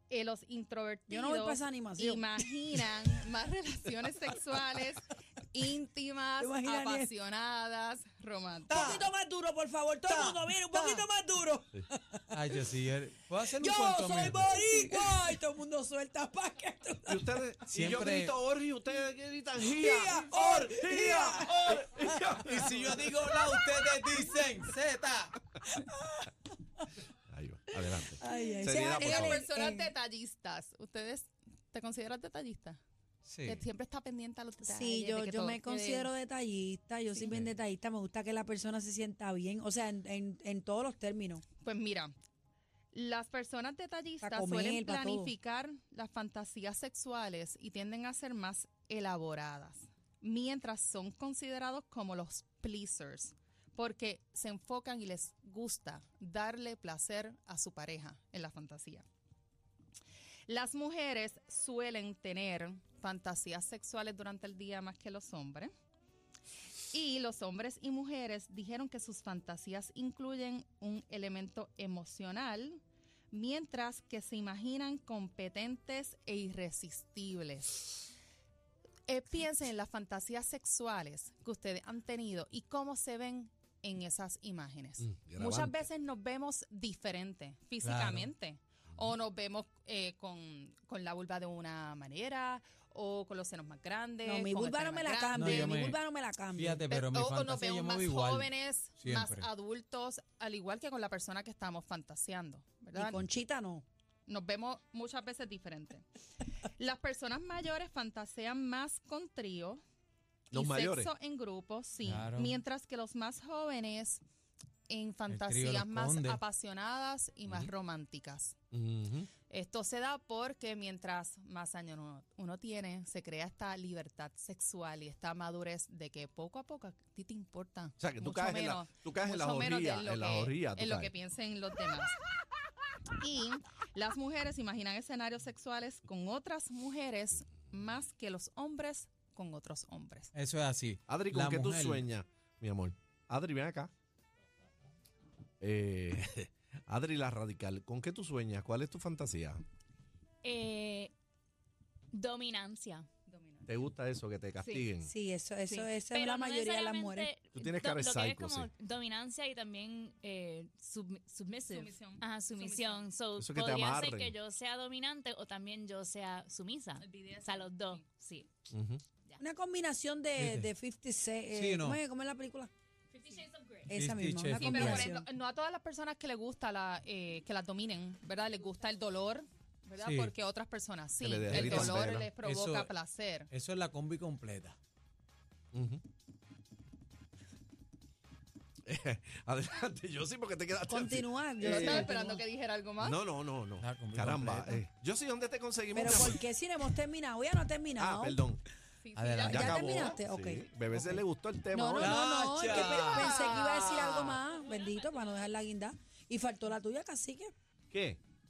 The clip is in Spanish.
Eh, los introvertidos Yo no voy para esa animación. imaginan más relaciones sexuales íntimas, ¿Te imaginas, Aniel? apasionadas, románticas. Un poquito más duro, por favor. Todo el mundo viene un poquito más duro. Ay, yo sí. yo- Puedo hacer un Yo cuento soy mío? boricua. Y todo el mundo suelta para que tú... Y ustedes, si yo Siempre- grito orgía, ustedes gritan Orgía, gía. orgía, orgía. Y si yo digo la, ustedes dicen Z. Ahí va, adelante. Ay, ay, Seriedad, sea- por Eh, favor. personas Eh, detallistas. ¿Ustedes te consideras detallista? Sí. Que siempre está pendiente a los detalles. Sí, yo, de que yo todo Eh, me quede- considero detallista, yo soy bien detallista, me gusta que la persona se sienta bien, o sea, en, en- en todos los términos. Pues mira, las personas Pa' detallistas comer, suelen pa' todo. planificar las fantasías sexuales y tienden a ser más elaboradas, mientras son considerados como los pleasers, porque se enfocan y les gusta darle placer a su pareja en la fantasía. Las mujeres suelen tener fantasías sexuales durante el día más que los hombres. Y los hombres y mujeres dijeron que sus fantasías incluyen un elemento emocional, mientras que se imaginan competentes e irresistibles. Eh, piensen en las fantasías sexuales que ustedes han tenido y cómo se ven en esas imágenes. Mm, Muchas grabante. veces nos vemos diferentes físicamente. O nos vemos eh, con, con la vulva de una manera, o con los senos más grandes. No, mi con el vulva pene no me más la grande. cambie, No, yo mi me- vulva no me la cambie. Fíjate, pero mi o, o nos fantasía vemos yo me más veo igual. jóvenes, Siempre. más adultos, al igual que con la persona que estamos fantaseando. ¿verdad? Y Conchita no. Nos vemos muchas veces diferentes. Las personas mayores fantasean más con trío Los y mayores. sexo en grupo, sí. Claro. Mientras que los más jóvenes en los fantasías más conde. apasionadas y más Ujú. románticas. Ujú. Esto se da porque mientras más años uno, uno tiene, se crea esta libertad sexual y esta madurez de que poco a poco a ti te importa. O sea, que tú mucho caes, en, la, menos tú caes en las mucho menos de orillas, lo en las que- orillas. tú en lo que caes. piensen los demás. Y las mujeres imaginan escenarios sexuales con otras mujeres más que los hombres con otros hombres. Eso es así. Adri, ¿con La qué mujer. tú sueñas, mi amor? Adri, ven acá. Eh, Adri, la radical, ¿con qué tú sueñas? ¿Cuál es tu fantasía? Eh, dominancia. ¿Te gusta eso, que te castiguen? Sí, eso, eso, Sí. eso es Pero la no mayoría de las necesariamente mujeres. Tú tienes do- cara de lo que es psycho, como sí. Dominancia y también eh, sub- submissive. Sumisión. Ajá, sumisión. So, Eso que te podría ser amarren. que yo sea dominante o también yo sea sumisa. O sea, los dos, sí. Ujú. Una combinación de, ¿Viste? de 56. eh, Sí, ¿no? ¿cómo, es, ¿Cómo es la película? Fifty Esa misma, una Shades of Sí, pero por Grey. combinación. ejemplo, no a todas las personas que les gusta la, eh, que las dominen, ¿verdad? Les gusta el dolor, ¿verdad? Sí. Porque otras personas sí, Que le el derritan dolor venas. les provoca Eso- placer. Eso es la combi completa. Ujú. Adelante, yo sí, porque te quedaste. así. Continuar. yo Yo sé estaba que esperando continúa. que dijera algo más. No, no, no, no. La combi Caramba. completa. eh, Yo sí, ¿dónde te conseguimos? Pero mi amor? ¿por qué si no hemos terminado? Ya no ha ah, terminado. perdón. Sí, sí, Adelante. Ya, ¿Ya acabó. terminaste? Sí, Ok, Bebé se ok. le gustó el tema. No, no, ahora. no, no, es que ¡Chacha! pe- pensé que iba a decir algo más, bendito, para no dejar la guinda. Y faltó la tuya, cacique. ¿Qué?